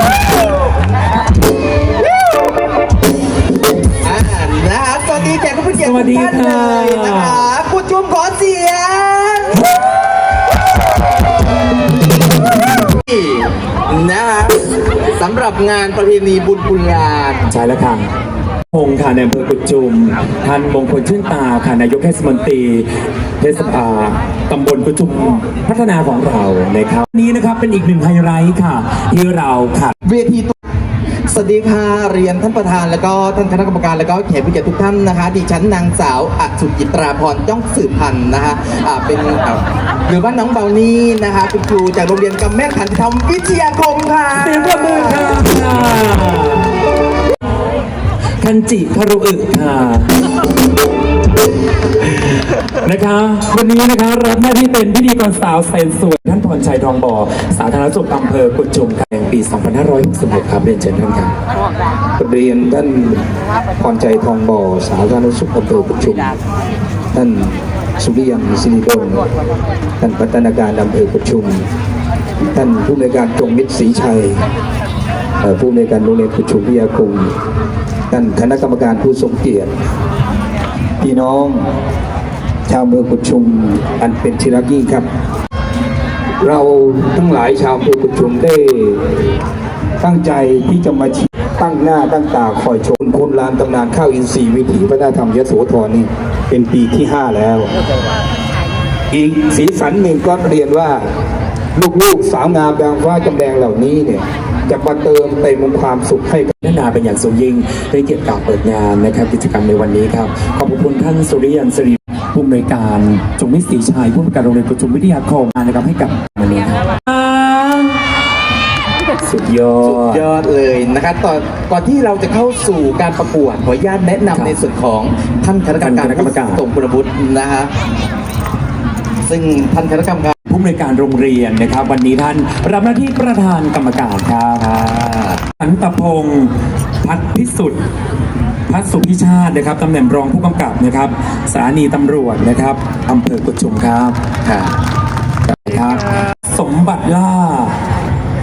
นั้นเลยนะคะคุณจุมขอเสียงนะฮะสำหรับงานประเพณีบุญบุญลาน ใช่แล้วค่ะพงค่ะในอำเภอกุดจุมท่านมงคลชื่นตาค่ะนายกเทศมนตรีเทศบาลตำบลกุดจุมพัฒนาของเรานะครับนี้นะครับเป็นอีกหนึ่งไฮไลท์ค่ะที่เราค่ะเวที สวัสดีค่ะเรียนท่านประธานแล้วก็ท่านคณะกรรมการแล้วก็แขกผู้เกียรติทุกท่านนะคะ ดิฉันนางสาวอสุจิตราพรจ้องสืบพันธ์นะคะอ่าเป็นอ่าหรือว่าน้องเบานี่นะคะ เป็นครูจากโรงเรียนกำแม่ขันธรรมวิทยาคมค่ะเสียงปรบมือค่ะคันจิคารุอึค่ะ นะคะวันนี้นะคะรับหน้าที่เป็นพิธีกรสาวแสนสวยท่านพรชัยทองบ่อ สาธารณสุขอำเภอกุดจุมค่ะ ปี 2566ครับเรียนเชิญท่านครับเรียนท่านพรใจทองบ่อสาธารณสุขอำเภอประชุมท่านสุริยันสิริดลท่านพัฒนาการอำเภอประชุม ท่านผู้ในการจงมิตรศรีชัยผู้ในการโรงเรียนประชุมวิยาคมท่านคณะกรรมการผู้ทรงเกียรติพี่น้องชาวเมืองประชุมอันเป็นที่รักยิ่งครับ เราทั้งหลายชาวอำเภอประชุมได้ตั้งใจที่จะมาชี้ตั้งหน้าตั้งตาคอยชมคนลานตำนานข้าวอินทรีย์วิถีวัฒนาธรรมยโสธรนี่เป็นปีที่ 5 แล้ว อีกสีสันหนึ่งก็เรียนว่า ลูกๆสาวงามดางฟ้าจำแดงเหล่านี้เนี่ยจะมาเติมเต็มความสุขให้กับพัฒนาเป็นอย่างสูงยิ่งได้เกียรติการเปิดงานนะครับกิจกรรมในวันนี้ครับ ขอบคุณท่านสุริยันสิริ ผู้อำนวยการจงมิตรศรีชัยผู้อำนวยการโรงเรียนประชุมวิทยาคมนะครับให้กับวันนี้ครับสุดยอดยอดเลยนะคะก่อนก่อนที่เราจะเข้าสู่การประกวดขออนุญาตแนะนำครับในส่วนของท่านคณะกรรมการท่านคณะกรรมการ ผู้ทรงคุณวุฒินะคะซึ่งท่านคณะกรรมการ ผู้อำนวยการโรงเรียนนะครับ วันนี้ท่านรับหน้าที่ประธานกรรมการครับสันตพงศ์พัฒพิสุทธิ์พัฒสุพิชาตินะครับตำแหน่งรองผู้กำกับนะครับสถานีตำรวจนะครับอำเภอกุดชุมครับค่ะครับ สมบัติล่า